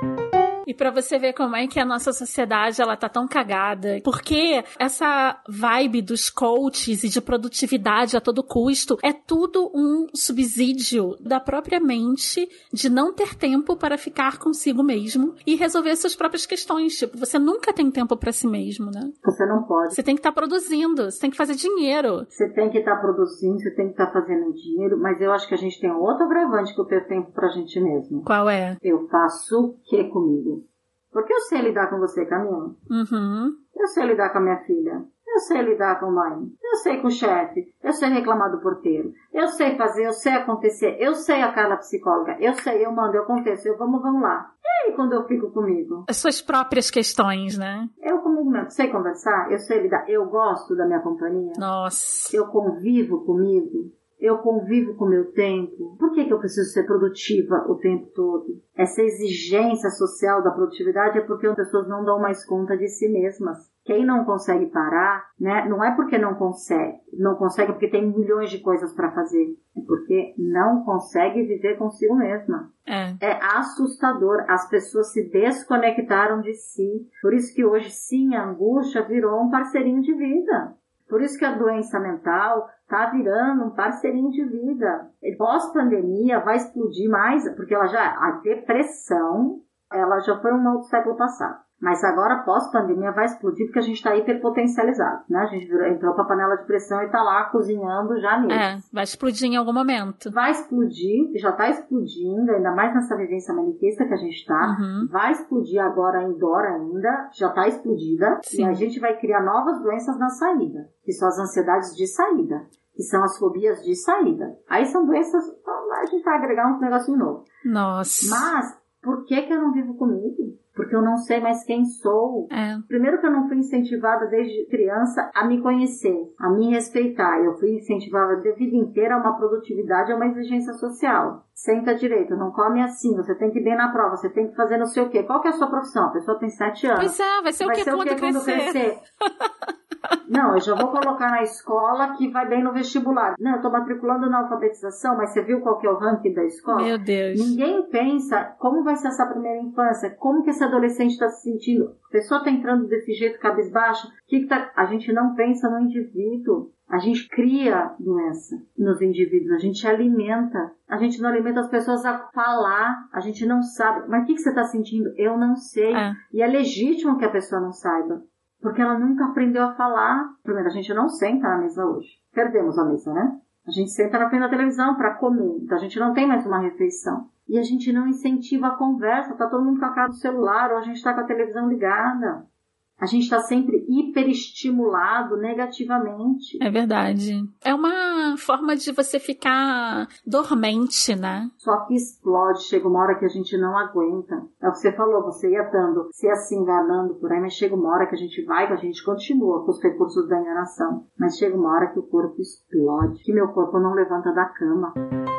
E para você ver como é que a nossa sociedade ela tá tão cagada, porque essa vibe dos coaches e de produtividade a todo custo é tudo um subsídio da própria mente de não ter tempo para ficar consigo mesmo e resolver suas próprias questões. Tipo, você nunca tem tempo para si mesmo, né? Você não pode. Você tem que estar tá produzindo, você tem que fazer dinheiro. Você tem que estar tá produzindo, você tem que estar tá fazendo dinheiro, mas eu acho que a gente tem outro agravante que eu tenho tempo pra gente mesmo. Qual é? Eu faço o que comigo? Porque eu sei lidar com você, Camila. Uhum. Eu sei lidar com a minha filha. Eu sei lidar com a mãe. Eu sei com o chefe. Eu sei reclamar do porteiro. Eu sei fazer, eu sei acontecer. Eu sei a Carla psicóloga. Eu sei, eu mando, eu aconteço. Eu vamos, vamos lá. E aí quando eu fico comigo? As suas próprias questões, né? Eu comigo mesmo. Sei conversar. Eu sei lidar. Eu gosto da minha companhia. Nossa. Eu convivo comigo eu convivo com o meu tempo. Por que, que eu preciso ser produtiva o tempo todo? Essa exigência social da produtividade é porque as pessoas não dão mais conta de si mesmas. Quem não consegue parar, né, não é porque não consegue, não consegue porque tem milhões de coisas para fazer, é porque não consegue viver consigo mesma. É. é assustador. As pessoas se desconectaram de si. Por isso que hoje sim a angústia virou um parceirinho de vida. Por isso que a doença mental está virando um parceirinho de vida. Pós-pandemia vai explodir mais, porque ela já a depressão, ela já foi um do século passado. Mas agora, pós-pandemia, vai explodir porque a gente está hiperpotencializado, né? A gente virou, entrou para a panela de pressão e está lá cozinhando já nisso. É, vai explodir em algum momento. Vai explodir, já está explodindo, ainda mais nessa vivência maniqueísta que a gente está. Uhum. Vai explodir agora indoor ainda, já está explodida. Sim. E a gente vai criar novas doenças na saída, que são as ansiedades de saída que são as fobias de saída. Aí são doenças, então a gente vai agregar um negocinho novo. Nossa. Mas Por que, que eu não vivo comigo? Porque eu não sei mais quem sou. É. Primeiro que eu não fui incentivada desde criança a me conhecer, a me respeitar. Eu fui incentivada a vida inteira a uma produtividade, a uma exigência social. Senta direito, não come assim, você tem que ir bem na prova, você tem que fazer não sei o quê. Qual que é a sua profissão? A pessoa tem sete anos. Pois é, vai ser vai o que ser o quando, que quando crescer? crescer? Não, eu já vou colocar na escola que vai bem no vestibular. Não, eu tô matriculando na alfabetização, mas você viu qual que é o ranking da escola? Meu Deus. Ninguém pensa como vai ser essa primeira infância, como que esse adolescente está se sentindo. A pessoa está entrando desse jeito cabisbaixo, que que tá... a gente não pensa no indivíduo. A gente cria doença nos indivíduos, a gente alimenta. A gente não alimenta as pessoas a falar, a gente não sabe. Mas o que, que você está sentindo? Eu não sei. É. E é legítimo que a pessoa não saiba. Porque ela nunca aprendeu a falar. Primeiro, a gente não senta na mesa hoje. Perdemos a mesa, né? A gente senta na frente da televisão para comer. Então a gente não tem mais uma refeição. E a gente não incentiva a conversa. Tá todo mundo com a cara do celular ou a gente tá com a televisão ligada. A gente está sempre hiperestimulado negativamente. É verdade. É uma forma de você ficar dormente, né? Só que explode, chega uma hora que a gente não aguenta. É o que você falou, você ia dando, se ia se enganando por aí, mas chega uma hora que a gente vai, que a gente continua com os recursos da enganação. Mas chega uma hora que o corpo explode, que meu corpo não levanta da cama.